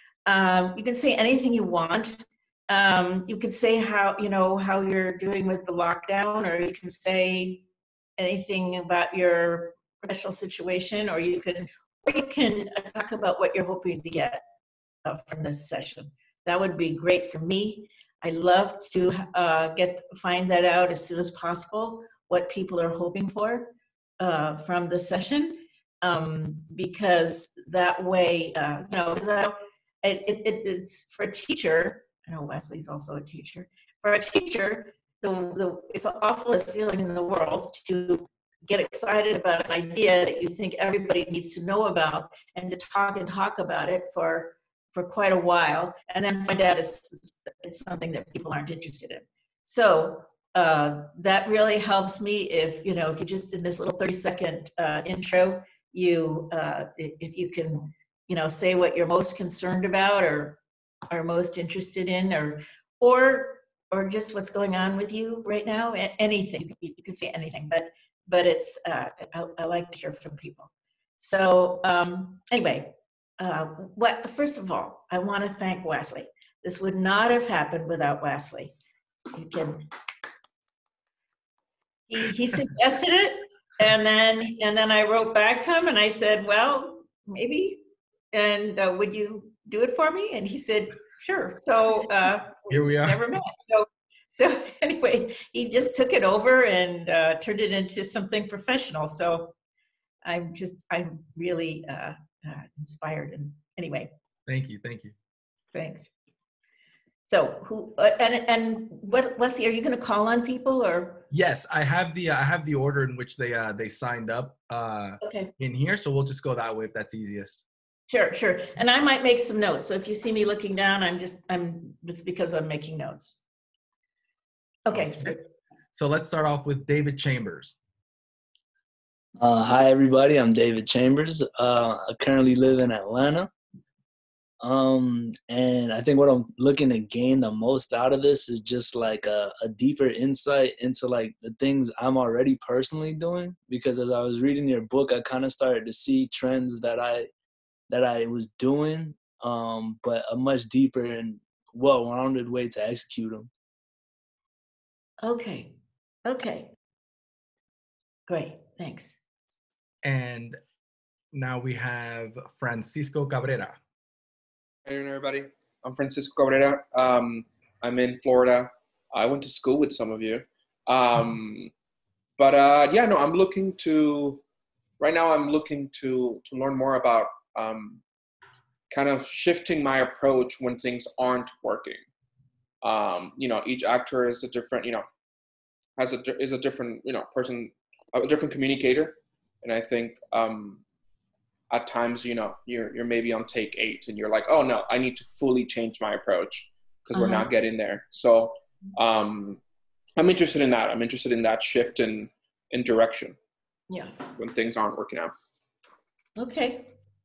Um, you can say anything you want. Um, you can say how, you know, how you're doing with the lockdown, or you can say anything about your professional situation, or you can, or you can uh, talk about what you're hoping to get uh, from this session. That would be great for me. I love to uh, get find that out as soon as possible what people are hoping for uh, from the session um, because that way, uh, you know, it, it, it's for a teacher. I know Wesley's also a teacher. For a teacher, the, the it's the awfulest feeling in the world to get excited about an idea that you think everybody needs to know about and to talk and talk about it for for quite a while and then find out it's it's something that people aren't interested in so uh, that really helps me if you know if you just in this little 30 second uh, intro you uh, if you can you know say what you're most concerned about or are most interested in or or or just what's going on with you right now anything. You can say anything but but it's uh, I, I like to hear from people. So um, anyway uh, what first of all i want to thank wesley. This would not have happened without wesley. You can he, he suggested it and then and then i wrote back to him and i said well maybe and uh, would you do it for me and he said sure so uh, Here we are. never met so so anyway he just took it over and uh, turned it into something professional so i'm just i'm really uh, uh, inspired and anyway Thank you. Thank you. thanks so who uh, and and what Wesley, are you going to call on people or Yes, I have the uh, I have the order in which they uh, they signed up uh, okay in here, so we'll just go that way if that's easiest. Sure, sure. And I might make some notes. So if you see me looking down, I'm just, I'm, it's because I'm making notes. Okay, so, So let's start off with David Chambers. Uh, hi, everybody. I'm David Chambers. Uh, I currently live in Atlanta. Um, and I think what I'm looking to gain the most out of this is just like a, a deeper insight into like the things I'm already personally doing. Because as I was reading your book, I kind of started to see trends that I that I was doing, um, but a much deeper and well-rounded way to execute them. okay, okay. Great, thanks. And now we have Francisco Cabrera. You everybody? I'm Francisco Cabrera. Um, I'm in Florida. I went to school with some of you. Um, but uh, yeah, no, I'm looking to, right now, I'm looking to, to learn more about um, kind of shifting my approach when things aren't working. Um, you know, each actor is a different, you know, has a, is a different, you know, person, a different communicator. And I think um, at times you know you're you're maybe on take eight and you're like oh no i need to fully change my approach because we're Uh-huh. not getting there so um i'm interested in that i'm interested in that shift in in direction Yeah, when things aren't working out okay,